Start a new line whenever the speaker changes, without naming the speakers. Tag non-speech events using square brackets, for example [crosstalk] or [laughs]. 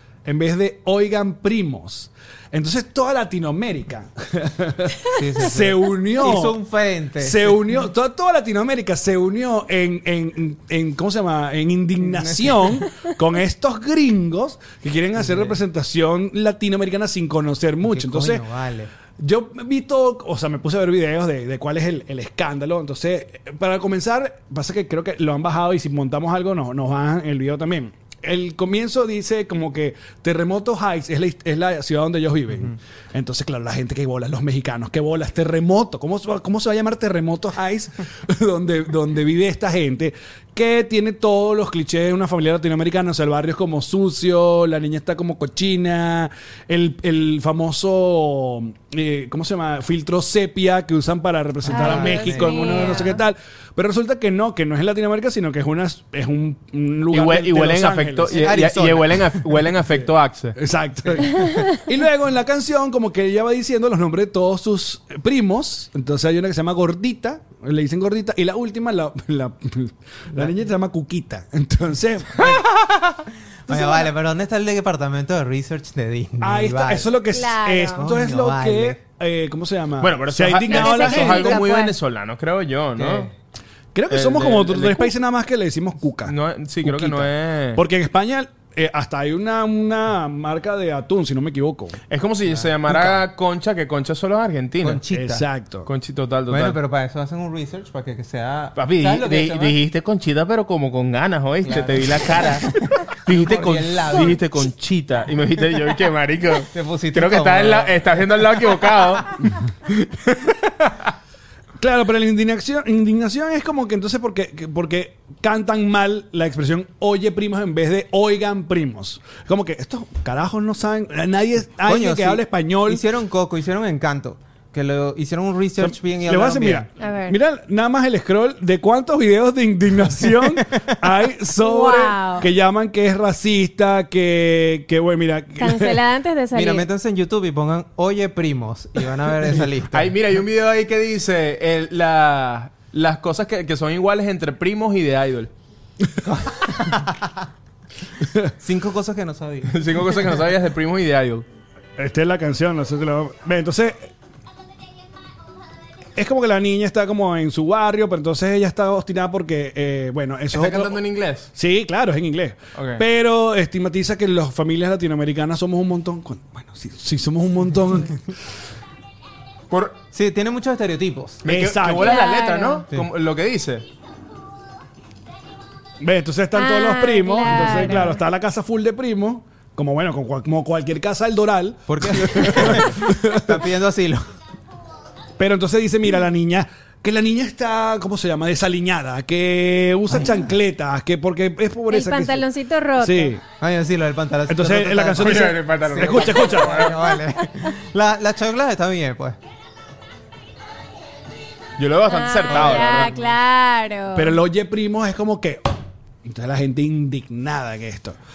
en vez de oigan primos. Entonces toda Latinoamérica
[laughs] Sí, sí, sí.
se unió.
Hizo un frente.
Se unió, toda, toda Latinoamérica se unió en, en, en- ¿cómo se llama? En
[laughs]
indignación con estos gringos que quieren hacer representación latinoamericana sin conocer
¿Qué
mucho. Entonces,
coño vale.
yo vi todo, o sea, me puse a ver videos de, de cuál es el, el escándalo. Entonces, para comenzar, pasa que creo que lo han bajado y si montamos algo no, nos bajan el video también. El comienzo dice como que Terremoto Heights es la, es la ciudad donde ellos viven. Entonces, claro, la gente que bola, los mexicanos, que bolas, terremoto. ¿Cómo, se va- ¿Cómo se va a llamar Terremoto [laughs] Heights donde, donde vive esta gente? Que tiene todos los clichés de una familia latinoamericana. O sea, el barrio es como sucio, la niña está como cochina, el, el famoso, eh, ¿cómo se llama? Filtro sepia que usan para representar
Ay,
a
Dios
México en
mío.
uno de no sé qué tal. Pero resulta que no, que no es en Latinoamérica, sino que es, una, es un, un
Y,
lugar.
hue-
de- de
y huelen
Los
afecto,
Ángeles.
y, y-
Arizona.
y huelen, af- huelen afecto Axe.
Exacto. y luego en la canción, como que ella va diciendo los nombres de todos sus primos. Entonces hay una que se llama Gordita, le dicen Gordita. Y la última, la, la, la niña se llama Cuquita. Entonces,
Oye, vale, pero ¿dónde está el departamento de research de Disney?
ahí está.
Vale.
Eso es lo que es-
Claro.
Esto es
Coño,
lo
vale.
que. eh, ¿Cómo se
Ah.
llama?
Bueno, pero
se ha
eso, es a-
indignado a la
eso es
gente.
algo muy
Pues.
venezolano, creo yo, ¿no?
Creo que
El
somos
de-
como
el de
otros tres
Cuca.
países nada más que le decimos cuca.
No, eh. sí, creo que no es-
Porque en España eh, hasta hay una, una marca de atún, si no me equivoco.
Es como si
Ah,
se llamara Concha, que Concha solo es argentina. Conchi,
Conchita.
Exacto.
total, total.
Bueno, pero para eso hacen un research para que, que sea.
Papi,
¿Sabes lo que
di-
se llama?
dijiste Conchita, pero como con ganas, ¿oíste? Te vi la
[laughs]
cara. dijiste,
Mordí
con,
el labio.
dijiste Conchita. Y me dijiste yo, qué marico.
[laughs] Te pusiste
Creo que
cómodo.
estás, en la, estás haciendo el
[laughs]
lado equivocado.
Claro, pero la indignación, indignación es como que entonces porque, que- porque cantan mal la expresión oye primos en vez de oigan primos. Como que estos carajos no saben, eh, nadie, alguien
Coño,
que
sí.
habla español.
Hicieron Coco, hicieron Encanto. Que lo hicieron un
O sea,
research bien y
le voy a
hablaron
hacer,
bien.
mira,
bien. A ver.
mira nada más el scroll de cuántos videos de indignación
[laughs]
hay sobre
Wow.
que llaman que es racista, que, que bueno, mira, que- [laughs]
Cancelada antes de salir.
Mira, métanse en YouTube y pongan Oye Primos y van a
[laughs]
ver esa lista.
Ay, mira, hay un video ahí que dice el- la- las cosas que, que son iguales entre primos y de idol. [laughs]
Cinco cosas que no sabía.
Cinco cosas que no sabías de primos y de idol.
Esta es la canción, nosotros la vamos- Ve, entonces. Es como que la niña está como en su barrio, pero entonces ella está obstinada porque, eh, bueno, eso
¿Estás
es otro-
cantando en inglés?
Sí, claro, es en inglés.
Ok.
Pero estigmatiza que las familias latinoamericanas somos un montón. Con- Bueno, sí, sí somos un
[laughs]
montón.
Por,
Sí, tiene muchos estereotipos.
me- que-
Exacto.
Que, bolas la
Claro.
letra, ¿no?
Sí.
Como lo que dice.
Ve, entonces están todos
Ah,
los primos. Entonces,
claro.
claro, está la casa full de primos. Como bueno, con cual- como cualquier casa del Doral. [laughs]
¿Por qué? Están pidiendo asilo.
Pero entonces dice, mira, la niña, que la niña está, ¿cómo se llama? Desaliñada, que usa chancletas, que porque es
el
pobreza. que se-
pantaloncito roto.
Sí.
Ay, sí, lo del pantalón.
Entonces la canción
Coño,
dice,
el pantalón.
escucha,
[laughs]
escucha.
Bueno, vale. La, la chocla está bien, pues.
Yo lo veo bastante acertado, la
Ah,
verdad.
claro.
Pero el oye primo es como que entonces la gente indignada que esto.